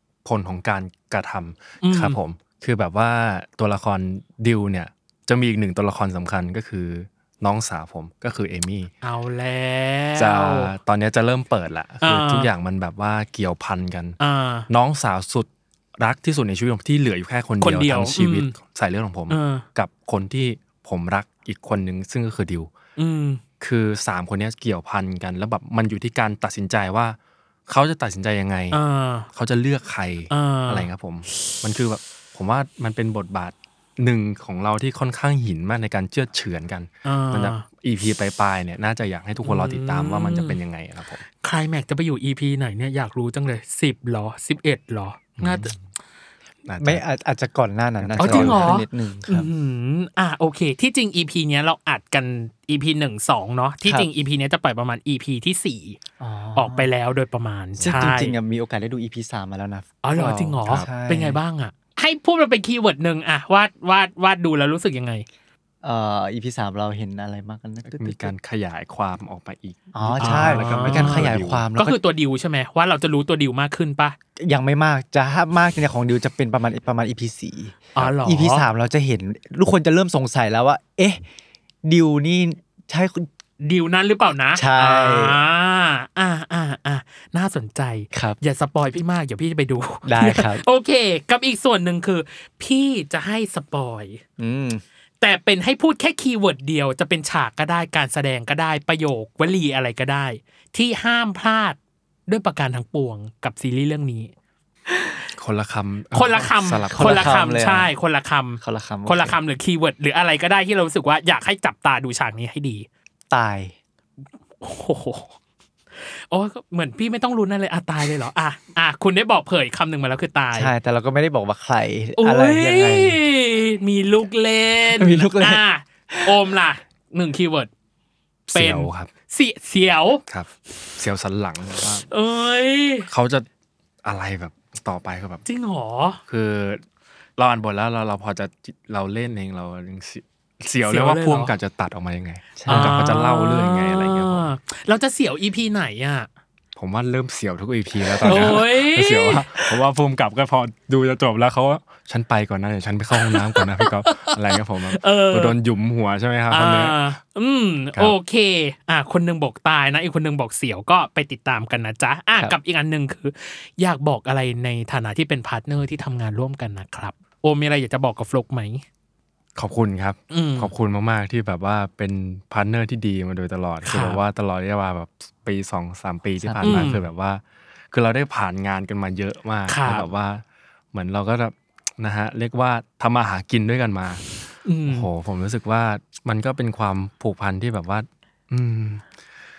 ผลของการกระทำ อืม ครับผม คือแบบว่าตัวละครดิวเนี่ย จะมีอีกหนึ่งตัวละครสำคัญก็คือน้องสาวผมก็คือเอมี่ เอาแล้ว จะตอนเนี้ยจะเริ่มเปิดละคืออา ทุกอย่างมันแบบว่าเกี่ยวพันกัน อ่า น้องสาวสุด รักที่สุดในชีวิตผมที่เหลืออยู่แค่คน คนเดี เดี ย ยว วทั้งชีวิต อืม สายเลือดของผม เออ กับคนที่ผมรักอีกคนหนึ่งซึ่งก็คือดิว อืม คือสามคนเนี้ยเกี่ยวพันกัน แล้วแบบมันอยู่ที่การตัดสินใจว่า เขาจะตัดสินใจยังไง เออ เขาจะเลือกใคร อ่า อะไรครับผม มันคือแบบผมว่ามันเป็นบทบาทหนึ่งของเราที่ค่อนข้างหินมากในการเชื่อดเฉือนกัน เออ มันจะ EP ปลายๆเนี่ยน่าจะอยากให้ทุกคนรอติดตามว่ามันจะเป็นยังไงครับผม คลายแม็กจะไปอยู่ EP ไหนเนี่ยอยากรู้จังเลยสิบหรอสิบเอ็ดหรอน่าจะ น่าจะ ไม่อาจอาจจะก่อนหน้านั้นนะ อ๋อจริงเหรอ ก่นน้านั้นนิดนึงครับ อืมอ่ะโอเค ที่จริง EP เนี้ยเราอัดกัน EP หนึ่งสองเนาะที่ ครับ จริง EP เนี้ยจะปล่อยประมาณ EP ที่สี่ออกไปแล้วโดยประมาณ ซึ่ง ใช่ จริงๆอะมีโอกาสได้ดู EP สามมาแล้วนะ อ๋อเหรอจริงเหรอ ใช่ เป็นไงบ้างอ่ะ ให้พูดมาเป็นคีย์เวิร์ดหนึ่งอ่ะวาดวาดวาดดูแล้วรู้สึกยังไง เอ่อ EP สามเราเห็นอะไรมากกันนะ มีการขยายความออกไปอีก อ๋อใช่ แล้วก็ มีการขยายความแล้ว ก็คือตัวดิวใช่ไหมว่าเราจะรู้ตัวดิวมากขึ้นปะ ยังไม่มากจะมากในของดิวจะเป็นประมาณประมาณ EP สี่ อ๋อเหรอ EP สามเราจะเห็นทุกคนจะเริ่มสงสัยแล้วว่า เอ๊ะดิวนี่ใช่ ดิวนั้นหรือเปล่านะ ใช่ อ่าอ่าอ่าอ่าน่าสนใจ ครับ อย่าสปอยพี่มาก เดี๋ยวพี่จะไปดู ได้ครับ โอเค กับอีกส่วนหนึ่งคือ พี่จะให้สปอย อืม แต่เป็นให้พูดแค่คีย์เวิร์ดเดียวจะเป็นฉากก็ได้การแสดงก็ได้ประโยควลีอะไรก็ได้ ที่ห้ามพลาดด้วยประการทั้งปวงกับซีรีส์เรื่องนี้ คนละคำ คนละ ส คำ ลับ คนละคำเลยเหรอ ใช่คนละคำ คนละคำโอเค คนละคำหรือคีย์เวิร์ดหรืออะไรก็ได้ที่เรารู้สึกว่าอยากให้จับตาดูฉากนี้ให้ดี ตาย โอ้โหโอ้ยเหมือนพี่ไม่ต้องรุ้นอะไรอะตายเลยเหรออ่ะอ่ะคุณได้บอกเผยคำหนึ่งมาแล้วคือตาย ใช่ แต่เราก็ไม่ได้บอกว่าใคร โอ้ อะไร ย ยังไง มีลูกเล่น มีลูกเล่น อ่ะโอมล่ะหนึ่งคีย์เวิร์ด เป็น เสียวครับ เสียเสียว ครับ เสียวสันหลังว่า เอ้ย เขาจะอะไรแบบต่อไปคือแบบ จริงเหรอ คือเราอ่านบทแล้วเราเราพอจะเราเล่นเองเรายังเสีเสียว เสี เลย ยว ว่า เลยเหรอ พ่วงกับจะตัดออกมายังไงพ่วงกับเขาจะเล่าเรื่องยังไงอะไรเงี้ยผม เราจะเสียวอีพีไหนอ่ะ ผมว่าเริ่มเสียวทุกอีพีแล้วตอนเนี้ โอ้ย เสียวว่าเพราะว่าพ่วงกับก็พอดูจะจบแล้วเขาว่าฉันไปก่อนนะเดี๋ยวฉันไปเข้าห้องน้ำก่อนนะพี่ก๊อฟอะไรเงี้ยผมแบบโดนหยุมหัวใช่ไหมครับคนเนี้ย อ่าอืม ครับ โอเค อ่ะคนหนึ่งบอกตายนะ อีกคนหนึ่งบอกเสียวก็ไปติดตามกันนะจ๊ะ อ่ะกับอีกอันหนึ่งคือ อยากบอกอะไรในฐานะที่เป็นพาร์ทเนอร์ที่ทำงานร่วมกันนะครับ โอมมีอะไรอยากจะบอกกับฟลุกไหม ขอบคุณครับ อืม ขอบคุณมาก ๆ ที่แบบว่าเป็นพาร์ทเนอร์ที่ดีมาโดยตลอด ครับ คือแบบว่าตลอดระยะเวลาแบบปีสองสามปีที่ผ่านมา อืม คือแบบว่า คือเราได้ผ่านงานกันมาเยอะมาก ครับ แล้วแบบว่า เหมือนเราก็แบบนะฮะเรียกว่าทำมาหากินด้วยกันมา อืม โอ้โหผมรู้สึกว่ามันก็เป็นความผูกพันที่แบบว่า อืม